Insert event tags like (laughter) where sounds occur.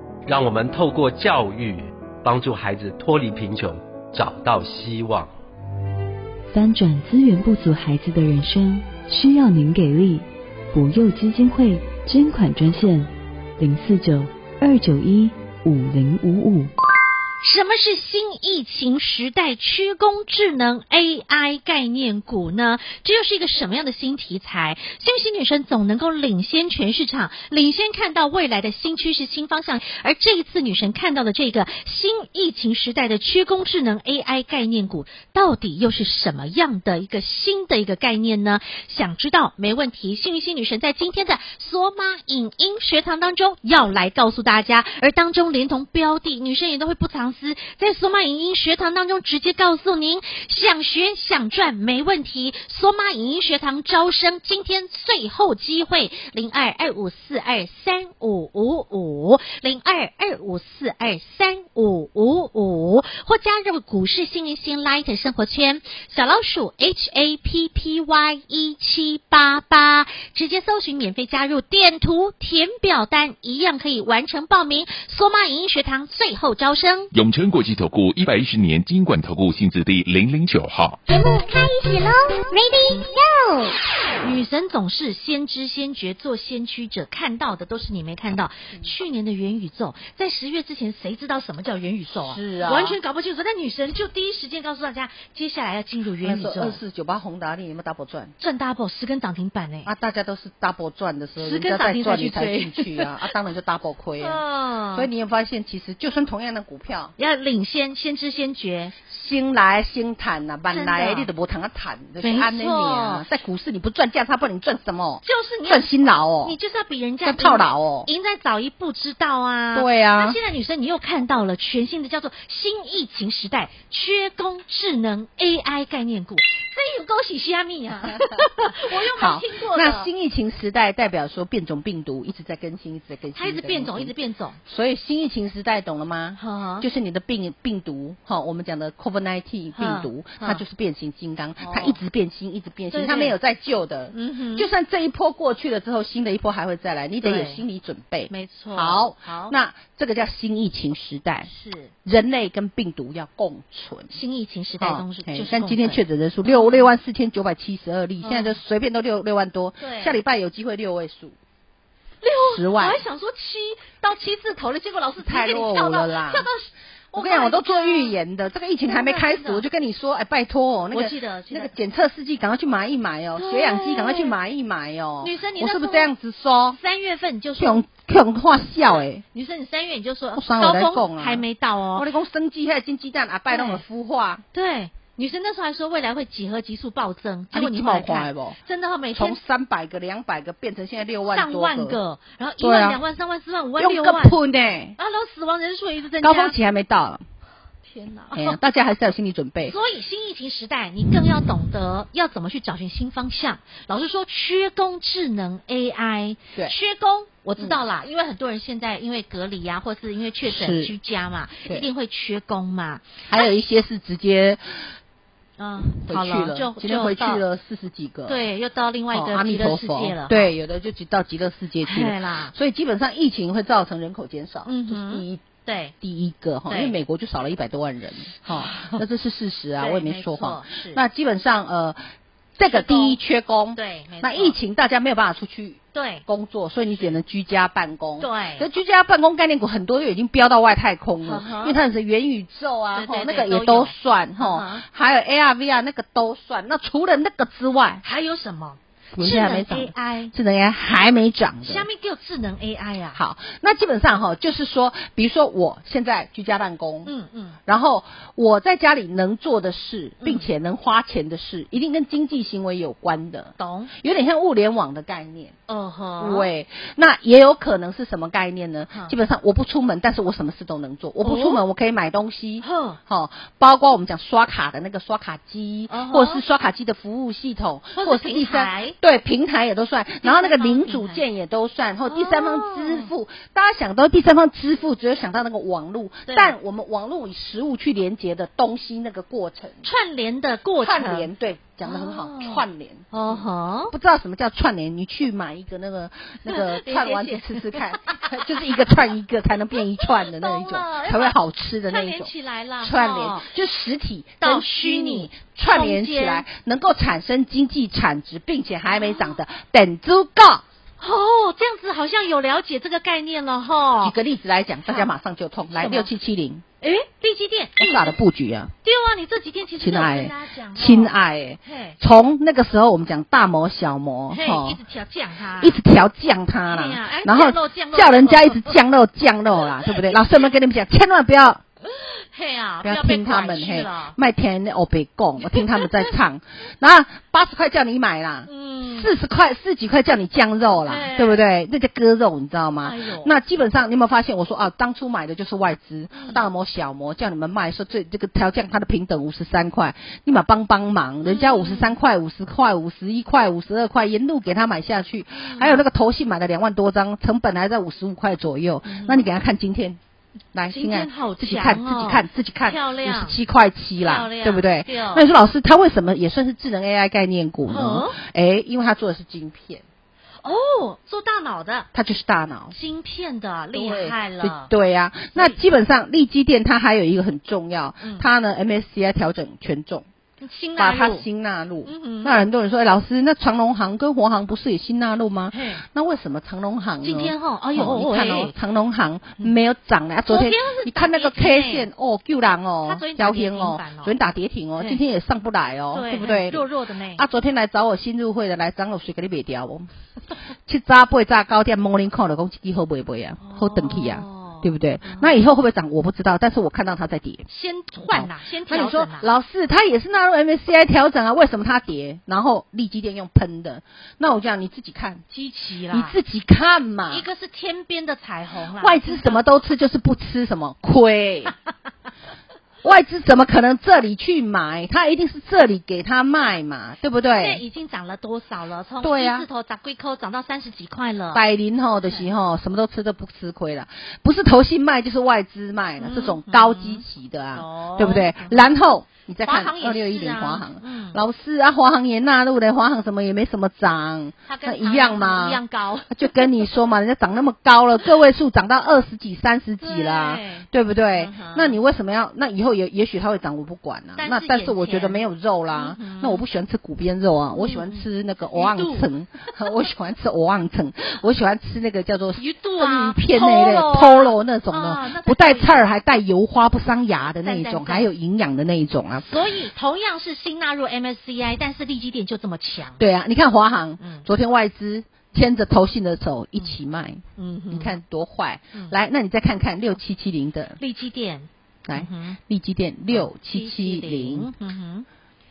让我们透过教育，帮助孩子脱离贫穷，找到希望。翻转资源不足孩子的人生，需要您给力。博幼基金会捐款专线：零四九二九一五零五五。什么是新疫情时代缺工智能 AI 概念股呢？这又是一个什么样的新题材？幸运星女神总能够领先全市场，领先看到未来的新趋势、新方向。而这一次女神看到的这个新疫情时代的缺工智能 AI 概念股，到底又是什么样的一个新的一个概念呢？想知道没问题，幸运星女神在今天的索马影音学堂当中要来告诉大家，而当中连同标的，女生也都会不藏私，在索马影音学堂当中直接告诉您，想学想赚没问题。索马影音学堂招生今天最后机会，零二二五四二三五五五，零二二五四二三五五五，或加入股市新明星 Light 生活圈，小老鼠 H A P P Y 一七八八，直接搜寻免费加入，点图填表单一样可以完成报名。索马影音学堂最后招生。永诚国际投顾一百一十年金管投顾性质第零零九号。节目开始喽，Ready Go！女神总是先知先觉，做先驱者，看到的都是你没看到。嗯去年的元宇宙，在十月之前，谁知道什么叫元宇宙啊？是啊完全搞不清楚。但女神就第一时间告诉大家，接下来要进入元 (laughs) 宇二宙，四九八宏达，你有没有 double 赚？赚 double 十根涨停板欸呢、啊，大家都是 double 赚的时候，十人根家涨在停才赚去你才追进去啊，啊，当然就 double 亏啊。嗯所以你有发现，其实就算同样的股票，要领先，先知先觉。新来新谈呐，晚真来的你都无谈啊谈，就是没安尼啊错。在股市你不赚价差，不然你赚什么？就是你要赚辛劳哦你，就是要比人家要套牢哦赢在早一步知道啊。对啊那现在女生你又看到了全新的叫做新疫情时代缺工智能 AI 概念股，那有恭喜虾米 (laughs) 啊！我又没好听过，的那新疫情时代代表说变种病毒一直在更新，一直在更新，它一直在更变种，啊新一直变种，所以新疫情时代懂了吗？呵就是你的病病毒哈，我们讲的 COVID-19 病毒，嗯它就是变形金刚，哦它一直变新，一直变对新，对它没有在旧的。嗯哼，就算这一波过去了之后，新的一波还会再来，你得对有心理准备。没错。好，好，那这个叫新疫情时代，是人类跟病毒要共存。新疫情时代中是，哦嘿就是但共今天振确诊人数六六万四千九百七十二例，嗯现在就随便都六六万多对，下礼拜有机会六位数。六10万我还想说七到七字头了，结果老师直接给太你落伍跳了到啦跳到，我跟你讲，我都做预言的。这个疫情还没开始，我就跟你说，哎，拜托哦，那我记得个我记得那个检测试剂赶快去买一买哦，对血氧机赶快去买一买哦。女生你我那是不时是候这样子说？三月份你就说穷穷话笑哎，女生，你三月你就说我三月高在峰讲啊还没到我哦。跟你讲生鸡还金鸡蛋阿拜那种孵化，对，女生那时候还说未来会几何级数暴增，结果啊你你这后来么快看不真的哦，每从天三百个、两百个变成现在六万上多万，个，然后一对万、啊两万、三万、四万、五万、用六个万，啊喷呢。然后死亡人数也一直增加。高峰期还没哦到，天哪！哎呀，大家还是要有心理准备。所以新疫情时代，你更要懂得要怎么去找寻新方向。老师说，缺工智能 AI，对嗯缺工我知道啦，因为很多人现在因为隔离啊，或是因为确诊是居家嘛，对一定会缺工嘛。还有一些是直接嗯，回好去了，就了，今天回去，就到了四十几个。对，又到另外一哦个阿弥极乐陀世佛界了，，对，有的就到极乐世界去对了。啦，所以基本上疫情会造成人口减少，嗯这哼是第一对，第一个哈，对因为美国就少了一百多万 (laughs) 人，哈，那这是事实啊，对我也没说谎没错是。那基本上呃，这个缺工第一缺工，对没错那疫情大家没有办法出去对，工作，所以你只能居家办公。对可居家办公概念股很多就已经飙到外太空了嗯，哼因为它是元宇宙啊，对对吼对那个也都有都算嗯哼哈，还有 AR、VR 啊那个都算。那除了那个之外，还有什么？我们智现在还能没涨， AI，智能 AI 还没涨的。下面给我智能 AI 啊，，好，那基本上哈，就是说，比如说我现在居家办公，嗯嗯，然后我在家里能做的事，嗯并且能花钱的事，一定跟经济行为有关的，懂，有点像物联网的概念。哦呵，对，那也有可能是什么概念呢嗯？基本上我不出门，但是我什么事都能做。我不出哦门，我可以买东西，呵，好、包括我们讲刷卡的那个刷卡机，嗯哼或者是刷卡机的服务系统，或者或者是第平三台对平台也都算，然后那个第三方零平组台件也都算，或哦第三方支付，大家想到第三方支付，只有想到那个网络对，但我们网络与实物去连接的东西那个过程，串联的过程，串联，对，讲的很好，哦串联。哦吼，不知道什么叫串联，你去买一个那 (laughs) 个那个连接串丸子线吃吃看， (laughs) 就是一个串一个才能变一串的那一种，懂了才会好吃的那哦串一联种。起来啦，串联哦，就实体到跟虚虚拟拟串联中起间啊来，能够产生经济产值，并且还没涨的等足够。哦，这样子好像有了解这个概念了举哈。个例子来讲，大哦好家马上就痛。来什么六七七零，诶，立基店，很大的布局啊，对啊，你这几天其实亲有爱跟大家讲哦的，亲，爱的，嘿，从那个时候我们讲大模小模，嘿，齁一直调降它，哦一直调降它哎呀啦哎，然后降肉降肉叫人家一直降肉降肉啦，对不 (laughs) 对？老师有没有跟你们讲，千万不要嘿啊，不要要被听他拐们去嘿了，，麦田我哦别供，我听他们在唱， (laughs) 然后八十块叫你买啦。嗯，四十块、四十几块叫你酱肉啦哎，对不对？那叫割肉，你知道吗哎呦？那基本上你有没有发现？我说啊，当初买的就是外资嗯大模小模叫你们卖，说这这个调降它的平等五十三块，你们帮帮嗯忙，人家五十三块、五十块、五十一块、五十二块，沿路给他买下去。嗯还有那个投信买了两万多张，成本还在五十五块左右，那你给他看今天。来，嗯今亲天爱的好自己强看，哦自己看，自己看，漂五亮十七块七漂啦，亮对不对？对哦那你说老师，他为什么也算是智能 AI 概念股呢嗯？哎，因为他做的是晶片，哦，做大脑的它就是大脑。芯片的厉害了，对对呀、那基本上利基电它还有一个很重要嗯，它呢 MSCI 调整权重，新纳把它入，新纳入嗯哼。那很多人说，哎，老师，那长隆行跟国行不是也新纳入吗嘿？那为什么长隆行呢今天哦哎呦你看哎哦，长隆行没有涨了，啊昨昨天天是你看那个打跌 K 停线哦，救人它哦昨天，打标跌天停哦板哦，昨天打跌停哦嘿，今天也上不来哦，对不对？弱弱的呢，啊，昨天来找我新入会的来张老师给你卖掉哦，七早八早高点 morning call 的讲这支好不会啊，好等去哦啊，对不对？那以后会不会涨我不知道，但是我看到它在跌。先换啦，先哦那调你说整啦，老四他也是纳入 MSCI 调整啊，为什么它跌？然后利基电用喷的，那我讲你自己看，积极你啦，自己看嘛一。个是天边的彩虹啦，外资什么都吃，就是不吃什么亏。 (laughs) 外资怎么可能这里去买？他一定是这里给他卖嘛，对不对？现在已经涨了多少了？从对一啊字头涨龟扣涨到三十几块了。百零后的时候，什么都吃都不吃亏了，不是投信卖就是外资卖了，嗯这种高基期的嗯啊哦，对不对？然后你再看华航也是啊二六一零华航，嗯老是啊，华航也纳入的，华航什么也没什么涨，它那跟一样嘛，一样高，就跟你说嘛，人家涨那么高 (laughs) 了，个位数涨到二十几、三十几啦，对不对嗯哼？那你为什么要？那以后也也许它会涨，我不管啦。但是那但是眼我觉得前没有肉啦嗯哼，那我不喜欢吃骨边肉啊，我喜欢吃那 (laughs) 个鹅昂层，我喜欢吃鹅昂层，我喜欢吃那个叫做鱼肚啊生鱼片那一类 polo 啊 polo 那种啊那才的，不带可以刺儿还带油花不伤牙的那一赞种，赞还有营养的那一种啊。所以同样是新纳入 MSCI，但是利基点就这么强。对啊，你看华航嗯昨天外资牵着投信的手一起卖。嗯哼，你看多坏！嗯来，那你再看看六七七零的，利基点，来嗯，哼利基店六七七零，，嗯哼，